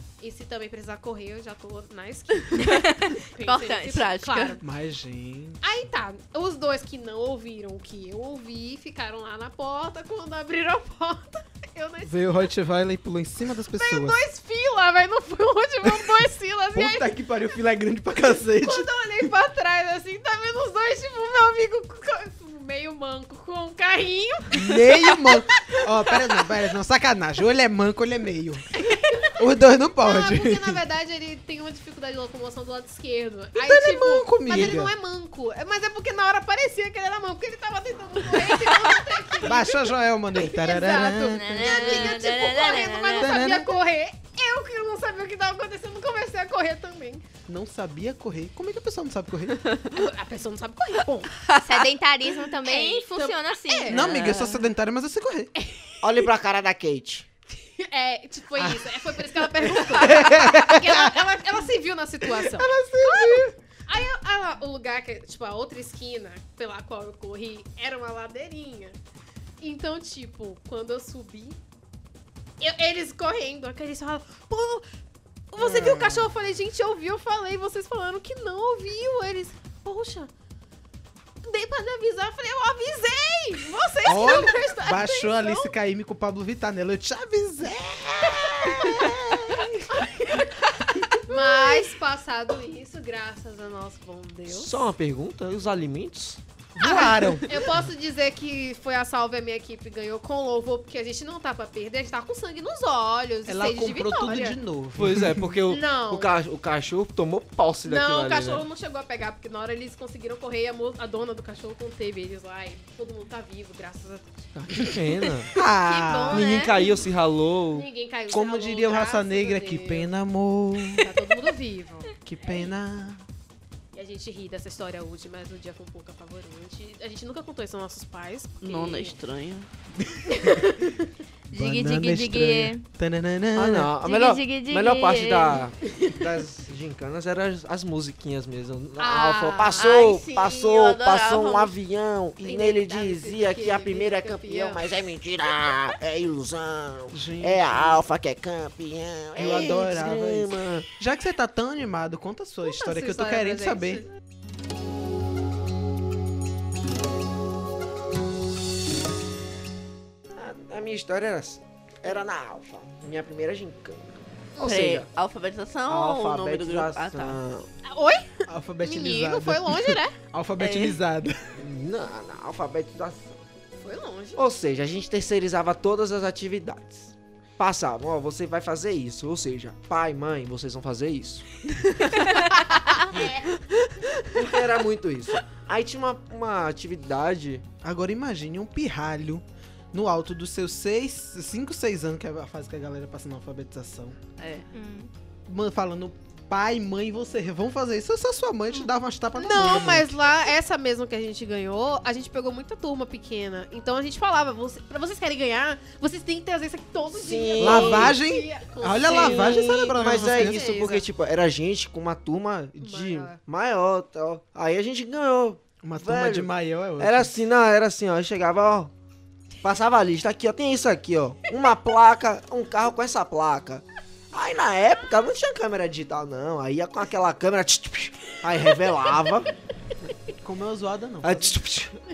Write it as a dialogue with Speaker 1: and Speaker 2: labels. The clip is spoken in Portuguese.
Speaker 1: E se também precisar correr, eu já tô na esquina.
Speaker 2: Importante,
Speaker 1: prática. Claro.
Speaker 3: Mas, gente.
Speaker 1: Aí tá, os dois que não ouviram o que eu ouvi ficaram lá na porta. Quando abriram a porta, eu na
Speaker 3: Veio o Rottweiler e pulou em cima das pessoas.
Speaker 1: dois filas, velho. Não foi onde vão dois filas. E aí
Speaker 3: Puta que pariu, o filé é grande pra cacete.
Speaker 1: Quando eu olhei pra trás, assim, tá vendo os dois, tipo, meu amigo co- meio manco com um carrinho.
Speaker 3: Meio manco. Ó, pera não, pera não, sacanagem. Ou ele é manco ou ele é meio. Os dois não
Speaker 1: Ah,
Speaker 3: podem.
Speaker 1: porque na verdade ele tem uma dificuldade de locomoção do lado esquerdo. Aí,
Speaker 3: ele é
Speaker 1: tipo,
Speaker 3: manco,
Speaker 1: Mas ele
Speaker 3: amiga.
Speaker 1: não é manco. É- Mas é porque na hora parecia que ele era manco, porque ele tava tentando correr, tentando até aqui.
Speaker 3: Baixou a Joel, mano. Tarará.
Speaker 1: Minha amiga, tipo, correndo, mas não sabia correr. Eu que não sabia o que tava acontecendo, comecei a correr também.
Speaker 3: Não sabia correr. Como é que a pessoa não sabe correr?
Speaker 1: A pessoa não sabe correr, bom.
Speaker 2: Sedentarismo também
Speaker 1: É, então-
Speaker 2: funciona assim.
Speaker 3: Não, amiga, eu sou sedentária, mas eu sei correr.
Speaker 4: Olhe pra cara da Kate.
Speaker 1: É, tipo, foi isso. É, Foi por isso que ela perguntou. Porque ela, ela- ela se viu na situação. Ela se viu. Aí a- a- o lugar, que, tipo, a outra esquina pela qual eu corri era uma ladeirinha. Então, tipo, quando eu subi, eu- eles correndo, aqueles falaram, pô, você viu o cachorro? Eu falei, gente, eu ouvi, eu falei, vocês falando que não ouviu. Eles, poxa, dei pra me avisar. Eu falei, eu avisei! Vocês não
Speaker 3: Olha,
Speaker 1: prestaram
Speaker 3: Baixou a
Speaker 1: atenção."
Speaker 3: Alice Caíme com o Pablo Vittar nela. Eu te avisei.
Speaker 1: Mas passado isso, graças a nosso bom Deus. Ah.
Speaker 4: Só uma pergunta, e os alimentos?
Speaker 3: Voaram.
Speaker 1: Eu posso dizer que foi a salve a minha equipe ganhou com louvor, porque a gente não tá pra perder, a gente tá com sangue nos olhos.
Speaker 4: Ela
Speaker 1: e sede
Speaker 4: comprou
Speaker 1: de
Speaker 4: tudo
Speaker 1: vitória.
Speaker 4: de novo. Pois é, porque o,
Speaker 1: Não.
Speaker 4: o, ca- o cachorro tomou posse daquilo
Speaker 1: Não,
Speaker 4: ali,
Speaker 1: o
Speaker 4: né?
Speaker 1: cachorro não chegou a pegar, porque na hora eles conseguiram correr e a, mo- a dona do cachorro conteve eles lá e todo mundo tá vivo, graças a Deus.
Speaker 4: Ah, Que pena.
Speaker 3: Ah,
Speaker 2: bom,
Speaker 1: é?
Speaker 4: Ninguém
Speaker 2: né?
Speaker 4: caiu, se ralou.
Speaker 1: Ninguém caiu.
Speaker 3: como
Speaker 1: ralou,
Speaker 3: diria o Raça
Speaker 1: tá graças
Speaker 3: Negra,
Speaker 1: a
Speaker 3: que
Speaker 1: Deus.
Speaker 3: pena, amor.
Speaker 1: Tá todo mundo vivo.
Speaker 3: Que pena.
Speaker 1: E a gente ri dessa história hoje, mas o dia foi um pouco apavorante. A gente nunca contou isso aos nossos pais. Porque...
Speaker 5: Nona é estranha.
Speaker 2: Digue,
Speaker 3: Banana
Speaker 2: digue,
Speaker 3: estranha.
Speaker 2: digue.
Speaker 3: Tananana.
Speaker 4: Ah, não. A
Speaker 2: Digue,
Speaker 4: melhor,
Speaker 2: digue, digue.
Speaker 4: melhor parte da, das gincanas eram as, as musiquinhas mesmo.
Speaker 1: Ah,
Speaker 4: A Alfa passou,
Speaker 5: ai, sim, eu
Speaker 4: passou,
Speaker 5: adorava.
Speaker 4: passou um avião e nele dizia que a
Speaker 1: Inevitável
Speaker 4: primeira é
Speaker 1: campeão.
Speaker 4: campeão, mas é mentira, é ilusão.
Speaker 3: Gente.
Speaker 4: É a Alfa que é campeão.
Speaker 3: Eu
Speaker 4: é
Speaker 3: adorava
Speaker 4: desgrama.
Speaker 3: Já que você tá tão animado, conta a sua história
Speaker 1: sua
Speaker 3: que eu tô
Speaker 1: história pra
Speaker 3: querendo
Speaker 1: gente.
Speaker 3: saber.
Speaker 4: A, a minha história era, assim, era na Alfa, minha primeira gincana. Ou
Speaker 3: É.
Speaker 5: Peraí,
Speaker 4: seja,
Speaker 5: alfabetização
Speaker 4: a
Speaker 5: ou o nome do grupo? tá.
Speaker 4: alfabetização.
Speaker 5: Ah, tá.
Speaker 1: Oi?
Speaker 3: Alfabetizada.
Speaker 1: Menino, foi longe, né?
Speaker 3: Alfabetizada.
Speaker 4: Na, na alfabetização.
Speaker 1: Foi longe.
Speaker 4: Ou seja, a gente terceirizava todas as atividades. Passavam, ó, você vai fazer isso. Ou seja, pai, mãe, vocês vão fazer isso. Porque Então era muito isso. Aí tinha uma, uma atividade.
Speaker 3: Agora imagine um pirralho no alto dos seus 6, 5, 6 anos, que é a fase que a galera passa na alfabetização.
Speaker 5: É.
Speaker 2: Hum.
Speaker 3: Man- Falando, pai, mãe, vocês vão fazer isso. Se a sua mãe te dava umas tapas na bunda,
Speaker 1: Não,
Speaker 3: mano.
Speaker 1: mas lá, essa mesma que a gente ganhou, a gente pegou muita turma pequena. Então a gente falava, "Você- pra vocês querem ganhar, vocês têm que trazer isso aqui todo
Speaker 4: Sim.
Speaker 1: dia. todo
Speaker 3: Lavagem?
Speaker 1: dia."
Speaker 3: Olha a É lavagem cerebral.
Speaker 4: Mas
Speaker 3: nessas
Speaker 4: é
Speaker 3: crianças.
Speaker 4: isso, porque, tipo, era gente com uma turma de
Speaker 1: Maior.
Speaker 4: maior tal. Aí a gente ganhou.
Speaker 3: Uma turma
Speaker 4: Velho,
Speaker 3: de maior é outra.
Speaker 4: Era assim, não, era assim, ó. Aí Chegava, ó. Passava a lista aqui, ó. Tem isso aqui, ó. Uma placa, um carro com essa placa. Aí na época não tinha câmera digital, não. Aí ia com aquela câmera. tch, tch, tch, Aí revelava.
Speaker 3: Como é zoada, não.
Speaker 4: aí, tch, tch, tch,